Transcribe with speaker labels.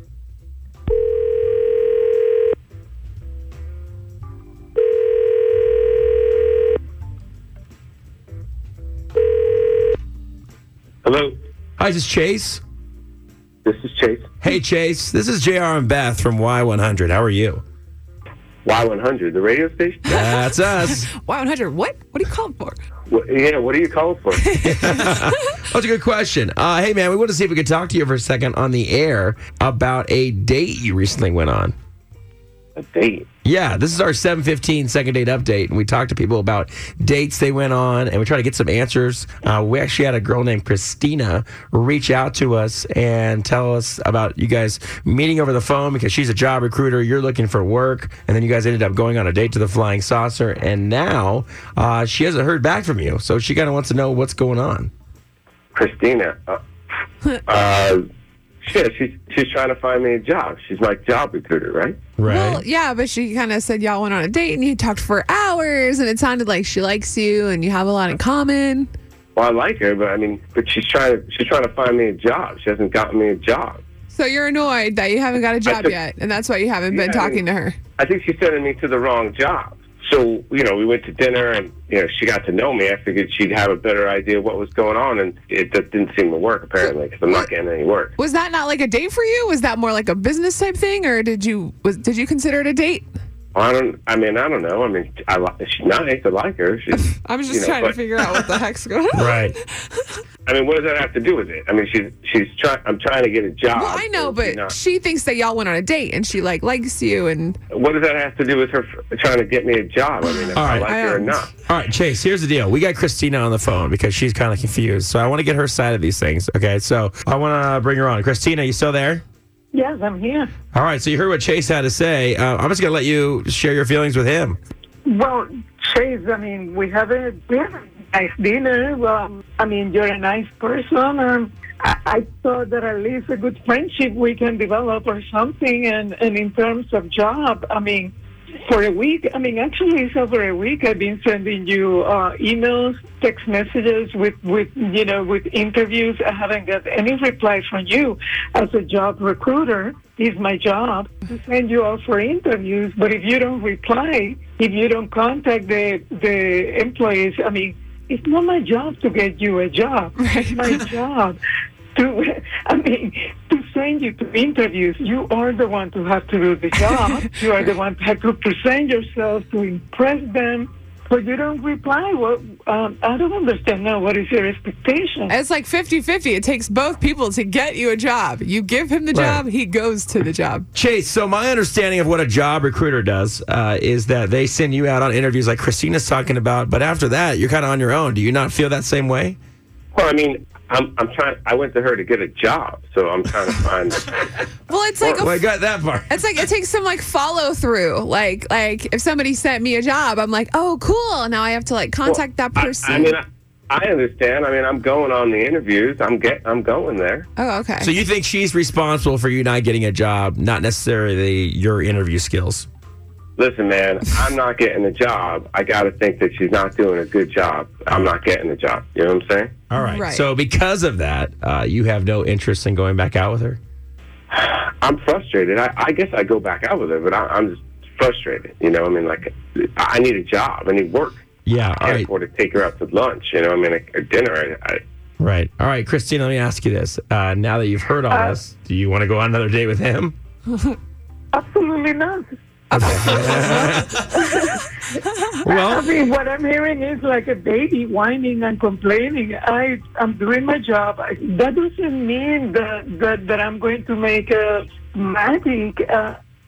Speaker 1: Hello,
Speaker 2: Hi, this is Chase.
Speaker 1: this is Chase.
Speaker 2: Hey, Chase. This is Jr. and Beth from Y100. How are you?
Speaker 1: Y100, the radio station?
Speaker 2: That's us.
Speaker 3: Wow, 100. What? What are you calling for?
Speaker 1: Wha- yeah, what are you calling for?
Speaker 2: That's a good question. Uh, hey, man, we want to see if we could talk to you for a second on the air about a date you recently went on.
Speaker 1: a date.
Speaker 2: Yeah, this is our 715 second date update, and we talk to people about dates they went on, and we try to get some answers. Uh, we actually had a girl named Christina reach out to us and tell us about you guys meeting over the phone because she's a job recruiter, you're looking for work, and then you guys ended up going on a date to the Flying Saucer, and now uh, she hasn't heard back from you, so she kind of wants to know what's going on.
Speaker 1: Christina. Uh, uh, yeah, she's, she's trying to find me a job. She's my job recruiter, right?
Speaker 2: Right.
Speaker 3: Well, yeah, but she kind of said y'all went on a date and you talked for hours and it sounded like she likes you and you have a lot in common.
Speaker 1: Well, I like her, but I mean, but she's trying to she's trying to find me a job. She hasn't gotten me a job.
Speaker 3: So you're annoyed that you haven't got a job
Speaker 1: took-
Speaker 3: yet and that's why you haven't been
Speaker 1: Yeah, I
Speaker 3: talking
Speaker 1: mean-
Speaker 3: to her.
Speaker 1: I think she's sending me to the wrong job. So you know, we went to dinner, and you know, she got to know me. I figured she'd have a better idea of what was going on, and it that didn't seem to work apparently because I'm not getting any work.
Speaker 3: Was that not like a date for you? Was that more like a business type thing or did you was did you consider it a date?
Speaker 1: I don't. I mean, I don't know. I mean, I li- she's nice. I like her. She's,
Speaker 3: I'm just
Speaker 1: you know,
Speaker 3: trying
Speaker 1: but-
Speaker 3: to figure out what the heck's going on.
Speaker 2: Right.
Speaker 1: I mean, what does that have to do with it? I mean, she's she's trying. I'm trying to get a job.
Speaker 3: Well, I know,
Speaker 1: and
Speaker 3: but
Speaker 1: she's not-
Speaker 3: she thinks that y'all went on a date and she like likes you and
Speaker 1: what does that have to do with her f- trying to get me a job? I mean, if
Speaker 2: All
Speaker 1: I
Speaker 2: right.
Speaker 1: like her or
Speaker 3: I-
Speaker 1: not.
Speaker 2: All right, Chase, here's the deal. We got Christina on the phone because she's kind of confused. So I want to get her side of these things. Okay, so I want to bring her on. Christina, you still there?
Speaker 4: Yes, I'm here.
Speaker 2: All right, so you heard what Chase had to say. Uh, I'm just going to let you share your feelings with him.
Speaker 4: Well, Chase, I mean, we have a, we have a nice dinner. Well, I mean, you're a nice person. Um, I, I thought that at least a good friendship we can develop or something. And, and in terms of job, I mean, for a week, I mean, actually, it's over a week. I've been sending you uh, emails, text messages with, with, you know, with interviews. I haven't got any reply from you. As a job recruiter, it's my job to send you out for interviews. But if you don't reply, if you don't contact the, the employees, I mean, it's not my job to get you a job. It's my job to, I mean, to send you to interviews. You are the one to have to do the job. you are the one to have to present yourself to impress them. But you don't reply. Well, um, I don't understand now. What is your expectation?
Speaker 3: it's like 50-50. It takes both people to get you a job. You give him the
Speaker 2: Right.
Speaker 3: job, he goes to the job.
Speaker 2: Chase, so my understanding of what a job recruiter does uh, is that they send you out on interviews like Christina's talking about, but after that, you're kind of on your own. Do you not feel that same way?
Speaker 1: Well, I mean, I'm I'm trying. I went to her to get a job, so I'm trying to find.
Speaker 3: Well, it's like
Speaker 2: Well, I
Speaker 3: a,
Speaker 2: got that part.
Speaker 3: it's like it takes some like follow through. Like like if somebody sent me a job, I'm like, "Oh, cool. Now I have to like contact that
Speaker 1: I-
Speaker 3: person."
Speaker 1: I, mean, I, I understand. I mean, I'm going on the interviews. I'm get. I'm going there.
Speaker 3: oh, okay.
Speaker 2: So you think she's responsible for you not getting a job, not necessarily your interview skills?
Speaker 1: Listen, man, I'm not getting a job. I got to think that she's not doing a good job. I'm not getting a job. You know what I'm saying?
Speaker 2: All right.
Speaker 3: Right.
Speaker 2: So because of that, uh, you have no interest in going back out with her.
Speaker 1: I'm frustrated. I, I guess I go back out with her, but I, I'm just frustrated. You know, I mean, like, I I need a job. I need work.
Speaker 2: Yeah.
Speaker 1: I
Speaker 2: All
Speaker 1: can't
Speaker 2: right.
Speaker 1: afford to take her out to lunch. You know, I mean, a, a dinner. I, I,
Speaker 2: Right. All right, Christina. Let me ask you this. Uh, now that you've heard all this, do you want to go on another date with him?
Speaker 4: Absolutely not. I
Speaker 2: Well,
Speaker 4: mean, what I'm hearing is like a baby whining and complaining. I, I'm doing my job. I, that doesn't mean that, that, that I'm going to make a magic. Uh,